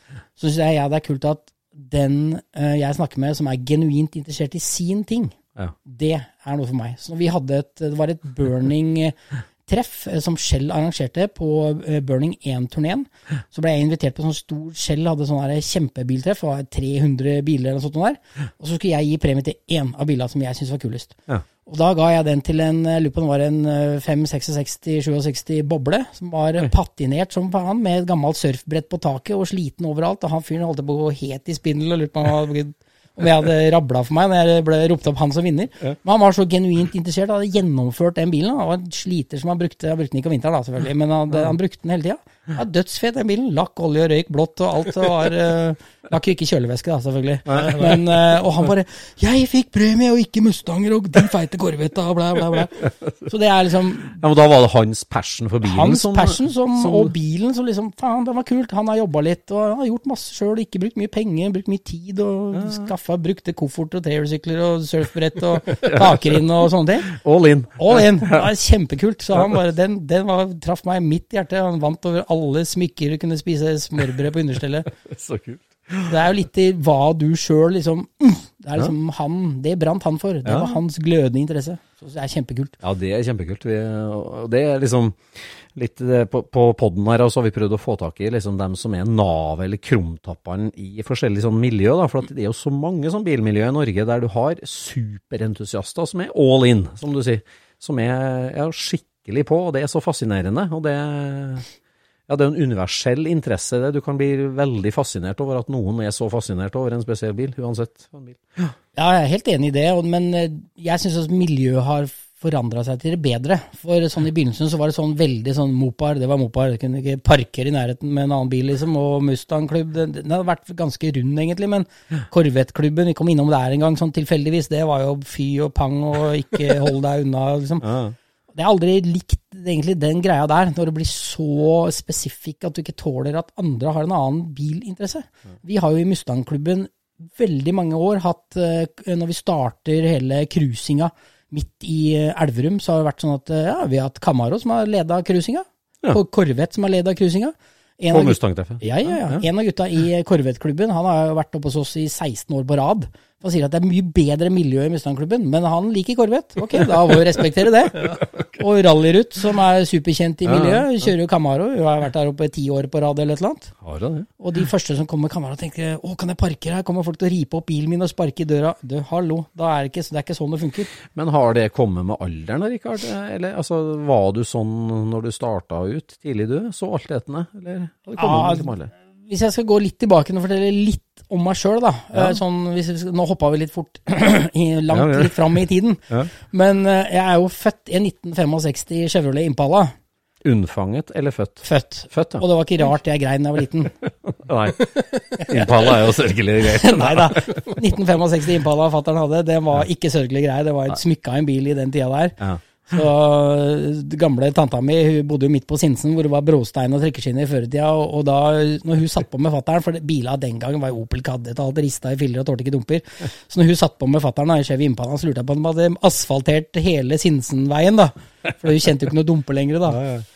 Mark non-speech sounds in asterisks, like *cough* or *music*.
så syns jeg ja, det er kult at den eh, jeg snakker med, som er genuint interessert i sin ting, Ja. det er noe for meg. Så vi hadde et, det var et burning-treff eh, som Shell arrangerte på eh, Burning 1-turneen. Så ble jeg invitert på sånn stor Shell hadde sånn kjempebiltreff, det var 300 biler eller noe sånt der. Og så skulle jeg gi premie til én av bilene som jeg syntes var kulest. Ja. Og da ga jeg den til en lurer var en eh, 566-67 boble, som var Oi. patinert som faen, med et gammelt surfbrett på taket og sliten overalt. Og han fyren holdt på å gå helt i spindel og lurte på om han hadde- om jeg hadde rabla for meg når jeg ble ropt opp han som vinner. Men han var så genuint interessert, hadde gjennomført den bilen. Han var en sliter som han brukte Han brukte den ikke om vinteren, da, selvfølgelig, men han, han brukte den hele tida. Ja, Dødsfet den bilen. Lakk, olje, røyk, blått og alt. Det var uh, Lakk ikke kjølevæske, da, selvfølgelig. Men, uh, og han bare 'Jeg fikk premie, og ikke Mustanger, og din feite Corvette', og bla, bla, bla. Så det er liksom Ja, men Da var det hans passion for bilen? Hans som, passion som, som- og bilen som liksom Faen, det var kult. Han har jobba litt og har gjort masse sjøl. Ikke brukt mye penger, brukt mye tid og skaffa brukte kofferter og trehjulssykler og surfbrett og takrinn og sånne ting. All in. All in. Det var kjempekult. Så han bare, den, den var, traff meg midt i hjertet. Han vant over alle smykker du kunne spise smørbrød på understellet. *laughs* Så kult. Det er jo litt i hva du sjøl liksom mm, Det er liksom han Det brant han for. Det Ja. var hans glødende interesse. Så det er kjempekult. Ja, det er kjempekult. Vi, og det er liksom litt På, på podden her og så har vi prøvd å få tak i liksom dem som er navet eller krumtappene i forskjellige sånn miljø. Da, for det er jo så mange sånn bilmiljø i Norge der du har superentusiaster som er all in, som du sier. Som er, ja, skikkelig på, og det er så fascinerende. Og det, ja, det er en universell interesse. det. Du kan bli veldig fascinert over at noen er så fascinert over en spesiell bil, uansett. Ja, jeg er helt enig i det, men eh, jeg syns miljøet har forandra seg til det bedre. For sånn i begynnelsen så var det sånn veldig sånn Mopar, det var Mopar. det kunne ikke parkere i nærheten med en annen bil, liksom. Og Mustang-klubb, den, den hadde vært ganske rund, egentlig. Men Corvette-klubben, vi kom innom der en gang sånn tilfeldigvis, det var jo fy og pang og ikke hold deg unna, liksom. Det er aldri likt egentlig den greia der, når det blir så spesifikk at du ikke tåler at andre har en annen bilinteresse. Vi har jo i Mustang-klubben veldig mange år hatt, eh, når vi starter hele cruisinga midt i eh, Elverum, så har det vært sånn at eh, ja, vi har hatt Camaro som har leda cruisinga, Ja. og Corvette som har leda cruisinga. En På Mustang-treffet. ja, ja, ja. En av gutta i Corvette-klubben han har vært oppe hos oss i 16 år på rad. Han sier at det er mye bedre miljø i Mustang-klubben, men han liker Corvette. Ok, da må vi respektere det. *laughs* Og Rallyrut, som er superkjent i miljøet, kjører jo Camaro. Hun har vært der oppe ti år på rad eller et eller annet. Har du ja. Og de første som kommer med Camaro, tenker å, kan jeg parke her? Kommer folk til å ripe opp bilen min og sparke i døra? Du, hallo, da er det, ikke, det er ikke sånn det funker. Men har det kommet med alderen, da, Rikard? Eller altså, var du sånn når du starta ut tidlig, du? Så altetende? Eller har det kommet Ja, litt med alder? Hvis jeg skal gå litt tilbake og fortelle litt om meg sjøl, da. Ja. Eh, Sånn, hvis vi nå hoppa vi litt fort, *clears throat* langt Ja, litt fram i tiden. Ja. Men eh, jeg er jo født i 1965 Chevrolet Impala. Unnfanget eller født? Født. Født, ja. Og det var ikke rart jeg grein da jeg var liten. *laughs* Nei. Impala er jo sørgelig greit. *laughs* Nei da. 1965 Impala fatter'n hadde, det var ikke sørgelig greie. Det var et smykka en bil i den tida der. Så det gamle tanta mi hun bodde jo midt på Sinsen, hvor det var brostein og trekkeskinner i førertida. Og, og da når hun satt på med fatter'n, for bila den gangen var jo Opel Kadett og alt rista i filler og tålte ikke dumper. Så når hun satt på med fatter'n i Chevy Impala, så lurte jeg på om de hadde asfaltert hele Sinsenveien, da. For hun kjente jo ikke noe dumper lenger, da.